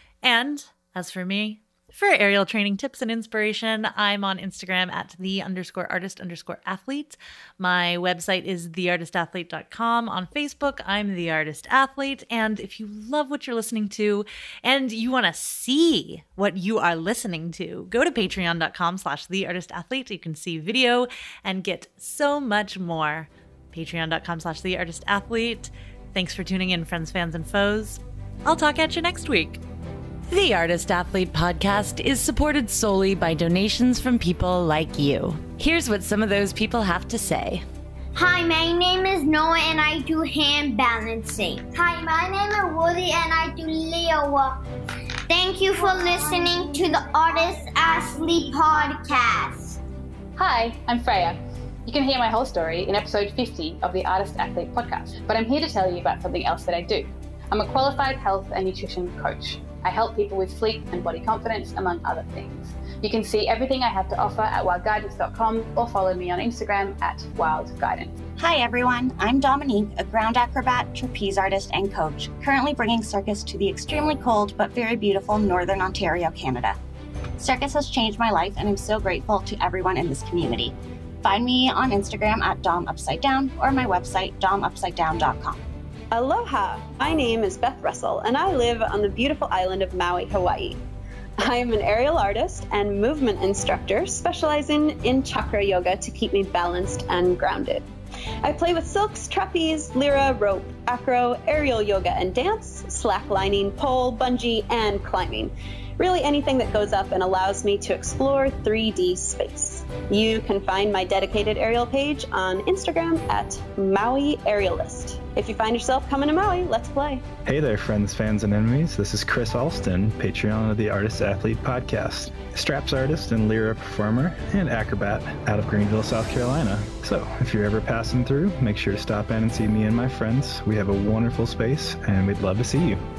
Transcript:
And as for me, for aerial training tips and inspiration, I'm on Instagram at the underscore artist underscore athlete. My website is theartistathlete.com. On Facebook, I'm the artist athlete. And if you love what you're listening to and you want to see what you are listening to, go to patreon.com slash the artist athlete. You can see video and get so much more. Patreon.com slash the artist athlete. Thanks for tuning in, friends, fans, and foes. I'll talk at you next week. The Artist Athlete podcast is supported solely by donations from people like you. Here's what some of those people have to say. Hi, my name is Noah and I do hand balancing. Hi, my name is Woody and I do Leo walk. Thank you for listening to the Artist Athlete podcast. Hi, I'm Freya. You can hear my whole story in episode 50 of the Artist Athlete podcast, but I'm here to tell you about something else that I do. I'm a qualified health and nutrition coach. I help people with sleep and body confidence, among other things. You can see everything I have to offer at wildguidance.com or follow me on Instagram at wildguidance. Hi everyone, I'm Dominique, a ground acrobat, trapeze artist, and coach, currently bringing circus to the extremely cold but very beautiful Northern Ontario, Canada. Circus has changed my life, and I'm so grateful to everyone in this community. Find me on Instagram at Dom Upside Down or my website, domupsidedown.com. Aloha! My name is Beth Russell, and I live on the beautiful island of Maui, Hawaii. I am an aerial artist and movement instructor specializing in chakra yoga to keep me balanced and grounded. I play with silks, trapeze, lyra, rope, acro, aerial yoga and dance, slacklining, pole, bungee, and climbing. Really anything that goes up and allows me to explore 3D space. You can find my dedicated aerial page on Instagram at Maui Aerialist. If you find yourself coming to Maui, let's play. Hey there, friends, fans, and enemies. This is Chris Alston, Patreon of the Artist Athlete Podcast, straps artist and lyra performer and acrobat out of Greenville, South Carolina. So, if you're ever passing through, make sure to stop in and see me and my friends. We have a wonderful space, and we'd love to see you.